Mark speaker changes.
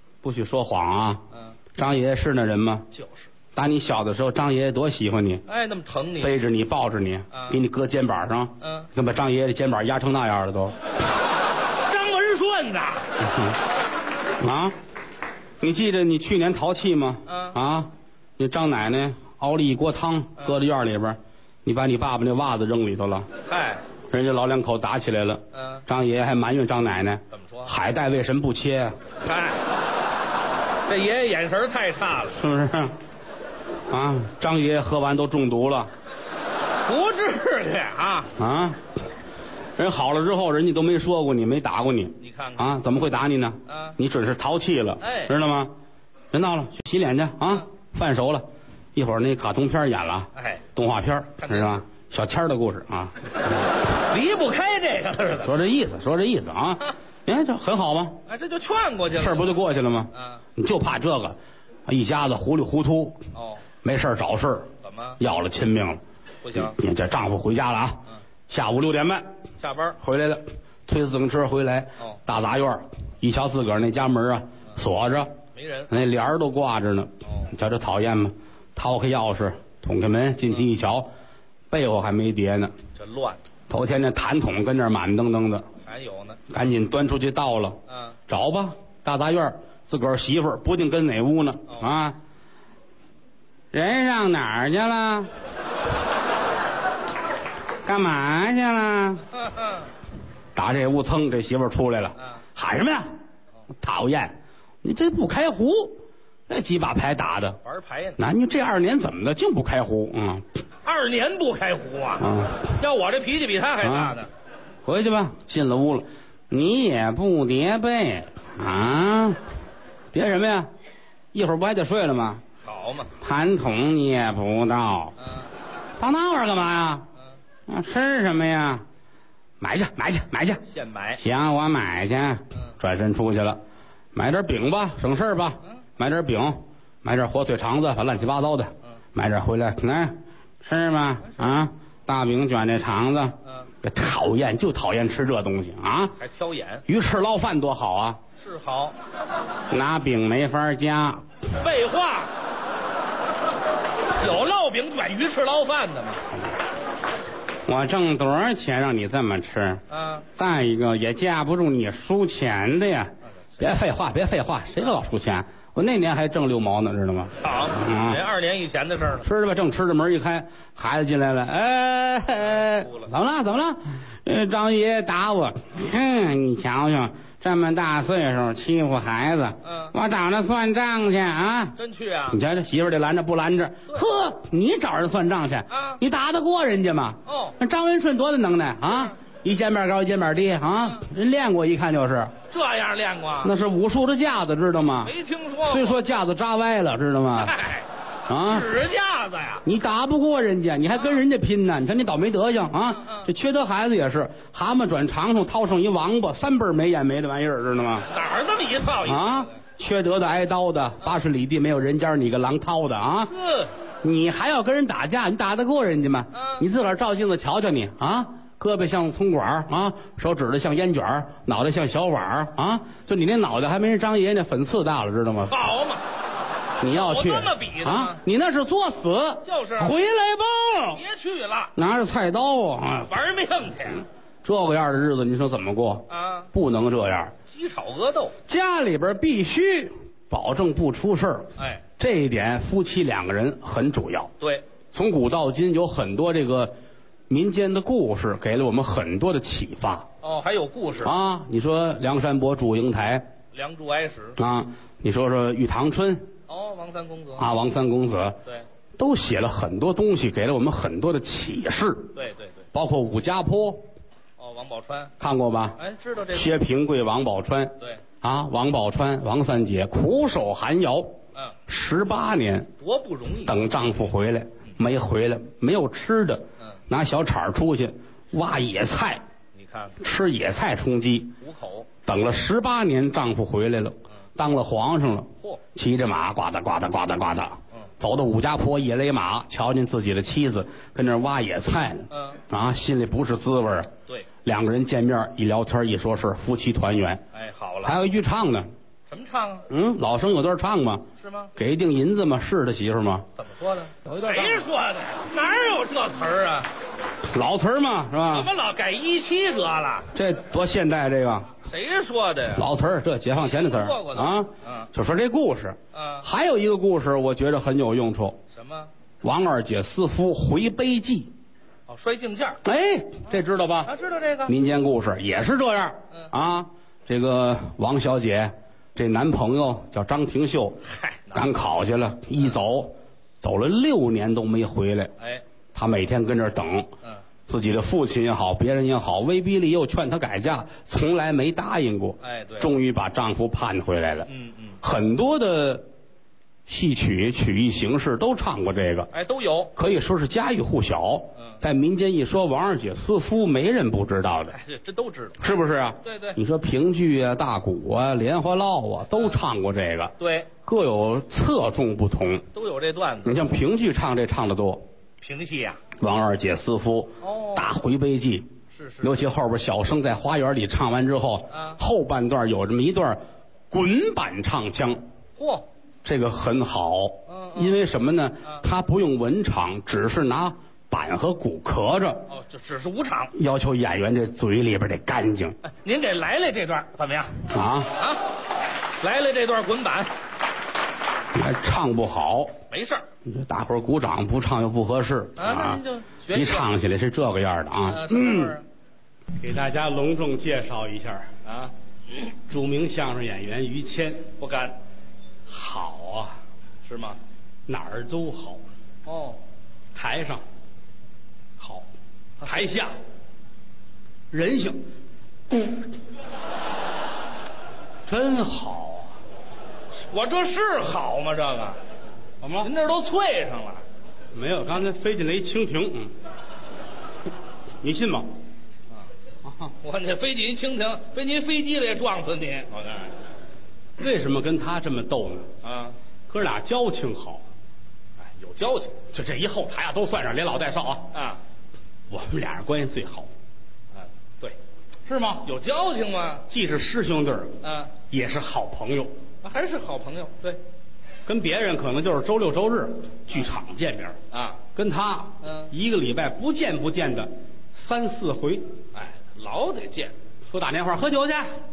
Speaker 1: 不许说谎啊！
Speaker 2: 嗯，
Speaker 1: 张爷爷是那人吗？
Speaker 2: 就是，
Speaker 1: 打你小的时候，张爷爷多喜欢你，
Speaker 2: 哎，那么疼你，
Speaker 1: 背着你，抱着你，
Speaker 2: 啊
Speaker 1: 给你搁肩膀上，
Speaker 2: 嗯
Speaker 1: 那把张爷爷的肩膀压成那样了都。
Speaker 2: 张文顺呐，
Speaker 1: 啊，你记得你去年淘气吗？
Speaker 2: 嗯
Speaker 1: 啊，你张奶奶熬了一锅汤，
Speaker 2: 嗯
Speaker 1: 搁在院里边儿，你把你爸爸那袜子扔里头了，
Speaker 2: 哎，
Speaker 1: 人家老两口打起来了。
Speaker 2: 嗯，
Speaker 1: 张爷爷还埋怨张奶奶，
Speaker 2: 怎么说？
Speaker 1: 海带为什么不切啊呀？
Speaker 2: 嗨，这爷爷眼神儿太差了，
Speaker 1: 是不是？啊，张爷爷喝完都中毒了
Speaker 2: 不至于啊！
Speaker 1: 啊！人好了之后，人家都没说过你，没打过你
Speaker 2: 你看看，
Speaker 1: 啊，怎么会打你呢？
Speaker 2: 啊，
Speaker 1: 你准是淘气了，
Speaker 2: 哎
Speaker 1: 知道吗？别闹了，去洗脸去啊！饭熟了，一会儿那卡通片演了，
Speaker 2: 哎，
Speaker 1: 动画片
Speaker 2: 看
Speaker 1: 知道吗？小千儿的故事啊，
Speaker 2: 离不开这个似的。
Speaker 1: 说这意思，说这意思 啊，哎，这很好吗？
Speaker 2: 哎，这就劝过去了。
Speaker 1: 事儿不就过去了吗？
Speaker 2: 啊？
Speaker 1: 你就怕这个，一家子糊里糊涂，
Speaker 2: 哦，
Speaker 1: 没事儿找事儿，
Speaker 2: 怎么
Speaker 1: 要了亲命了。
Speaker 2: 不行？
Speaker 1: 你这丈夫回家了啊，
Speaker 2: 嗯，
Speaker 1: 下午六点半
Speaker 2: 下班儿
Speaker 1: 回来了，推自行车回来
Speaker 2: 哦，
Speaker 1: 大杂院儿一瞧自个儿那家门啊锁着，
Speaker 2: 没人。
Speaker 1: 那帘儿都挂着呢
Speaker 2: 哦，
Speaker 1: 你瞧这讨厌吗？掏开钥匙，捅开门，进去一瞧，被窝还没叠呢。
Speaker 2: 这乱，
Speaker 1: 头天那痰桶跟那儿满登登的，
Speaker 2: 还有呢。
Speaker 1: 赶紧端出去倒了，
Speaker 2: 嗯，
Speaker 1: 找吧，大杂院儿自个儿媳妇儿不定跟哪屋呢
Speaker 2: 哦
Speaker 1: 啊。人上哪儿去 了？干嘛去了？
Speaker 2: 呵呵
Speaker 1: 打这屋噌，这媳妇儿出来了，
Speaker 2: 嗯哦
Speaker 1: 喊什么呀？讨厌，你这不开壶，这几把牌打的，
Speaker 2: 玩牌呢，
Speaker 1: 男女这二年怎么的，竟不开壶？嗯
Speaker 2: 二年不开壶啊！
Speaker 1: 嗯，
Speaker 2: 要我这脾气比他还大呢。
Speaker 1: 回去吧。进了屋了，你也不叠被啊？叠什么呀？一会儿不还得睡了吗？
Speaker 2: 好嘛，
Speaker 1: 痰桶你也不倒，
Speaker 2: 嗯
Speaker 1: 到那玩意儿干嘛呀？
Speaker 2: 嗯，
Speaker 1: 啊，吃什么呀？买去，买去，买去。
Speaker 2: 现买。
Speaker 1: 行，我买去。转身出去了，买点饼吧，省事儿吧
Speaker 2: 嗯。
Speaker 1: 买点饼，买点火腿肠子，乱七八糟的。
Speaker 2: 嗯
Speaker 1: 买点回来，来吃吧。啊，大饼卷这肠子，
Speaker 2: 嗯，
Speaker 1: 这讨厌就讨厌吃这东西啊！
Speaker 2: 还挑眼
Speaker 1: 鱼翅捞饭多好啊，
Speaker 2: 是好，
Speaker 1: 拿饼没法夹。
Speaker 2: 废话，有烙饼卷鱼翅捞饭的吗？
Speaker 1: 我挣多少钱让你这么吃？
Speaker 2: 啊，
Speaker 1: 再一个也架不住你输钱的呀！别废话，别废话，谁老输钱？我那年还挣六毛呢，知道吗？啊
Speaker 2: 好，
Speaker 1: 嗯
Speaker 2: 这啊二年以前的事儿了。
Speaker 1: 吃着吧，正吃着，门一开，孩子进来了，哎，哎
Speaker 2: 哭了
Speaker 1: 怎么了？怎么了？呃，张爷爷打我，哼，你瞧瞧，这么大岁数欺负孩子，
Speaker 2: 嗯
Speaker 1: 我找他算账去啊！
Speaker 2: 真去啊
Speaker 1: 你？瞧这媳妇儿得拦着不拦着？呵，你找人算账去，
Speaker 2: 啊
Speaker 1: 你打得过人家吗？
Speaker 2: 哦，
Speaker 1: 那张文顺多大能耐
Speaker 2: 嗯
Speaker 1: 啊！一肩膀高，一肩膀低啊！人练过，一看就是，
Speaker 2: 这样练过？
Speaker 1: 那是武术的架子，知道吗？
Speaker 2: 啊没听说过。
Speaker 1: 虽说架子扎歪了，知道吗？
Speaker 2: 哎，
Speaker 1: 啊，
Speaker 2: 指架子呀，
Speaker 1: 你打不过人家，你还跟人家拼呢？你瞧你倒霉德行
Speaker 2: 嗯
Speaker 1: 啊
Speaker 2: 嗯！
Speaker 1: 这缺德孩子也是，蛤蟆转长虫，掏上一王八，三辈儿没眼没这玩意儿，知道吗？
Speaker 2: 哪儿这么一套一套
Speaker 1: 啊
Speaker 2: 的？，
Speaker 1: 缺德的挨刀的，八十里地没有人家，你个狼掏的啊！
Speaker 2: 呵，
Speaker 1: 你还要跟人打架，你打得过人家吗？
Speaker 2: 嗯
Speaker 1: 你自个儿照镜子瞧瞧你啊，胳膊像葱管儿啊，手指头像烟卷儿脑袋像小碗儿啊，就你那脑袋还没人张爷爷那粉刺大了，知道吗？
Speaker 2: 好嘛，
Speaker 1: 你要去
Speaker 2: 哦我这么比的吗
Speaker 1: 啊？你那是作死，
Speaker 2: 就是啊
Speaker 1: 回来吧，
Speaker 2: 别去了，
Speaker 1: 拿着菜刀啊，
Speaker 2: 玩命去
Speaker 1: 这个样的日子你说怎么过？
Speaker 2: 啊！
Speaker 1: 不能这样，
Speaker 2: 鸡炒鹅豆，
Speaker 1: 家里边必须保证不出事儿，
Speaker 2: 哎，
Speaker 1: 这一点夫妻两个人很主要。
Speaker 2: 对，
Speaker 1: 从古到今，有很多这个民间的故事，给了我们很多的启发
Speaker 2: 哦，还有故事，《
Speaker 1: 啊。你说梁山伯祝英台
Speaker 2: 梁祝哀史》
Speaker 1: 啊，你说说玉堂春
Speaker 2: 哦，王三公子，
Speaker 1: 啊，王三公子，
Speaker 2: 对，
Speaker 1: 都写了很多东西，给了我们很多的启示，
Speaker 2: 对对对，
Speaker 1: 包括武家坡，
Speaker 2: 哦，王宝钏，
Speaker 1: 看过吧？
Speaker 2: 哎，知道这个，
Speaker 1: 薛平贵、王宝钏
Speaker 2: 对，
Speaker 1: 啊，王宝钏、王三姐苦守寒窑
Speaker 2: 嗯，
Speaker 1: 十八年，
Speaker 2: 多不容易，
Speaker 1: 等丈夫回来没回来，没有吃的，
Speaker 2: 嗯，
Speaker 1: 拿小铲儿出去挖野菜。
Speaker 2: 你看看
Speaker 1: 吃野菜充饥，
Speaker 2: 虎口，嗯
Speaker 1: 等了十八年，丈夫回来了，当了皇上了，
Speaker 2: 嚯，
Speaker 1: 骑着马呱嗒呱嗒呱嗒呱嗒，
Speaker 2: 嗯
Speaker 1: 走到武家坡一勒马，瞧见自己的妻子跟那儿挖野菜呢，
Speaker 2: 嗯，
Speaker 1: 啊，心里不是滋味儿。
Speaker 2: 对，
Speaker 1: 两个人见面一聊天一说事，夫妻团圆。
Speaker 2: 哎，好
Speaker 1: 啊
Speaker 2: 了
Speaker 1: 还，有一句唱呢，
Speaker 2: 什怎么唱啊？
Speaker 1: 嗯，老生有段唱嘛，
Speaker 2: 是吗？
Speaker 1: 给一锭银子嘛，是他媳妇嘛，
Speaker 2: 怎么说的？
Speaker 1: 有一段
Speaker 2: 谁说的？哪儿有这词儿啊？
Speaker 1: 老词儿嘛，是
Speaker 2: 怎
Speaker 1: 吧？
Speaker 2: 么老改一七得了？
Speaker 1: 这多现代这个
Speaker 2: 谁说的呀？
Speaker 1: 老词儿，这解放前的词
Speaker 2: 听说过
Speaker 1: 儿
Speaker 2: 的
Speaker 1: 啊
Speaker 2: 嗯，
Speaker 1: 就说这故事。
Speaker 2: 啊，
Speaker 1: 还有一个故事，我觉得很有用处，
Speaker 2: 什么？
Speaker 1: 王二姐私夫回杯记，
Speaker 2: 哦，摔镜架儿
Speaker 1: 哎，这知道吧
Speaker 2: 啊，？知道这个？
Speaker 1: 民间故事也是这样
Speaker 2: 嗯
Speaker 1: 啊。这个王小姐这男朋友叫张廷秀，
Speaker 2: 嗨，哪
Speaker 1: 赶考去了，一
Speaker 2: 嗯
Speaker 1: 走走了六年都没回来，
Speaker 2: 哎，
Speaker 1: 她每天跟这儿等。
Speaker 2: 嗯，
Speaker 1: 自己的父亲也好，别人也好，威逼利诱劝她改嫁，从来没答应过。
Speaker 2: 哎，对，
Speaker 1: 终于把丈夫盼回来了。
Speaker 2: 嗯嗯，
Speaker 1: 很多的戏曲曲艺形式都唱过这个，
Speaker 2: 哎，都有。
Speaker 1: 可以说是家喻户晓
Speaker 2: 嗯。
Speaker 1: 在民间一说王二姐私夫，没人不知道的，
Speaker 2: 哎，这这都知道。
Speaker 1: 是不是啊？
Speaker 2: 对对
Speaker 1: 你说评剧啊、大鼓啊、莲花落啊，
Speaker 2: 嗯
Speaker 1: 都唱过这个，
Speaker 2: 对，
Speaker 1: 各有侧重不同。
Speaker 2: 都有这段子。
Speaker 1: 你像评剧唱这唱的多，
Speaker 2: 评戏呀，
Speaker 1: 王二姐私夫，
Speaker 2: 哦
Speaker 1: 大回杯记，
Speaker 2: 是是，
Speaker 1: 尤其后边小生在花园里唱完之后
Speaker 2: 啊，
Speaker 1: 后半段有这么一段滚板唱腔，
Speaker 2: 嚯，
Speaker 1: 这个很好
Speaker 2: 嗯，嗯
Speaker 1: 因为什么呢
Speaker 2: 嗯？
Speaker 1: 他不用文场，只是拿板和鼓壳着，
Speaker 2: 哦，这只是五场。
Speaker 1: 要求演员这嘴里边得干净
Speaker 2: 哎，您给来来这段怎么样？
Speaker 1: 啊，
Speaker 2: 啊，来来这段滚板，
Speaker 1: 你还唱不好，
Speaker 2: 没事儿。
Speaker 1: 你说大伙儿鼓掌不唱又不合适
Speaker 2: 啊那您就学
Speaker 1: 一
Speaker 2: 一个
Speaker 1: 唱起来是这个样的啊嗯
Speaker 2: 呃，什，么味儿
Speaker 1: 给大家隆重介绍一下
Speaker 2: 啊？
Speaker 1: 著名相声演员于谦，
Speaker 2: 不敢，
Speaker 1: 好啊，
Speaker 2: 是吗？
Speaker 1: 哪儿都好，
Speaker 2: 哦，
Speaker 1: 台上好，台下人性，真好啊！
Speaker 2: 我这是好吗？这个
Speaker 1: 怎么
Speaker 2: 您？这都脆上了。
Speaker 1: 没有，刚才飞进来一蜻蜓，嗯，你信吗？啊，
Speaker 2: 我那飞机一蜻蜓，飞您飞机里撞死你！我告
Speaker 1: 为什么跟他这么斗呢？
Speaker 2: 诉你啊，
Speaker 1: 哥俩交情好，
Speaker 2: 哎，有交情
Speaker 1: 就这一后台啊，都算上，连老带少啊，
Speaker 2: 啊
Speaker 1: 我们俩人关系最好，
Speaker 2: 啊，
Speaker 1: 对，是吗？
Speaker 2: 有交情吗？
Speaker 1: 既是师兄弟儿，
Speaker 2: 啊，
Speaker 1: 也是好朋友。
Speaker 2: 还是好朋友，对
Speaker 1: 跟别人可能就是周六周日剧场见面儿，
Speaker 2: 啊，
Speaker 1: 跟他
Speaker 2: 嗯
Speaker 1: 一个礼拜不见不见的三四回，
Speaker 2: 哎，老得见
Speaker 1: 说打电话喝酒去，